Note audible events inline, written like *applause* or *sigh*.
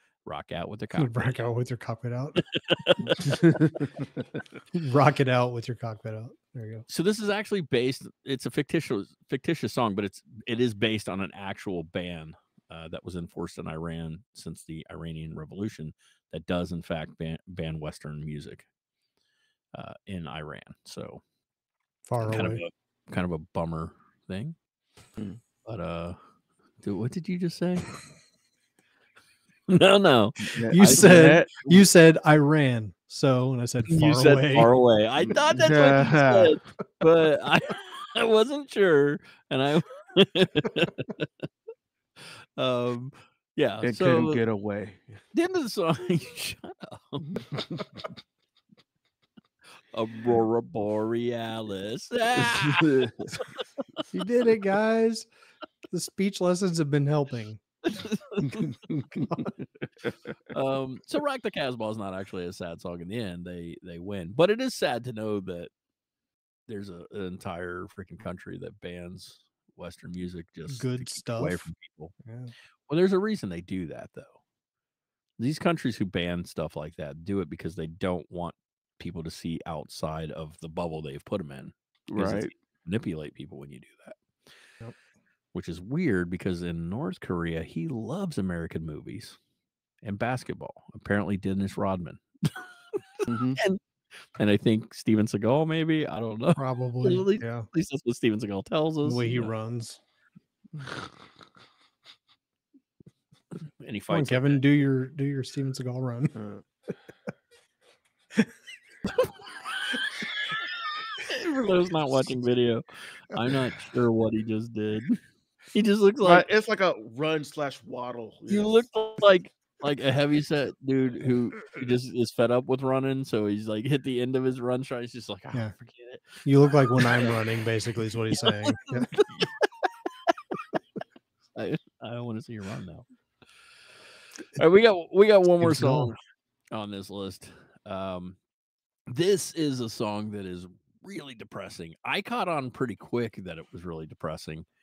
Rock out with the *laughs* cockpit. Rock out with your cockpit out. *laughs* *laughs* Rock it out with your cockpit out. There you go. so this is actually based it's a fictitious fictitious song but it's it is based on an actual ban uh, that was enforced in iran since the iranian revolution that does in fact ban, ban western music uh, in iran so Far kind of a kind of a bummer thing Mm. but uh dude, what did you just say *laughs* *laughs* no no Yeah, You I said- You said Iran. So, and I said far you said away. far away i thought that's what you said *laughs* but I, *laughs* I wasn't sure, and I, *laughs* um, yeah. it so couldn't get away. the end of the song, shut up. Aurora Borealis. Ah! you did it, guys. The speech lessons have been helping. *laughs* um, so Rock the Casbah is not actually a sad song in the end. They they win, but it is sad to know that there's a, an entire freaking country that bans Western music just Good keep away stuff. from people. Yeah. Well, there's a reason they do that, though. These countries who ban stuff like that do it because they don't want people to see outside of the bubble they've put them in. right. manipulate people when you do that. Yep. Which is weird because in North Korea, he loves American movies and basketball. Apparently, Dennis Rodman. *laughs* Mhm. And I think Steven Seagal, maybe. I don't know. *laughs* At Probably. least- Yeah. least that's what Steven Seagal tells us. The way he you know, runs. *laughs* And he Come on, fights. like Kevin, do your do your Steven Seagal run. Uh, For those not watching video, I'm not sure what he just did. He just looks like it's like a run slash waddle. you yes. look like like a heavy set dude who just is fed up with running, so he's like hit the end of his run try. He's just like, ah, Yeah. forget it. You look like when I'm *laughs* running, basically, is what he's saying. Yeah. *laughs* I I want to see you run now. All right, we got we got one more song. song on this list. Um, this is a song that is really depressing. I caught on pretty quick that it was really depressing.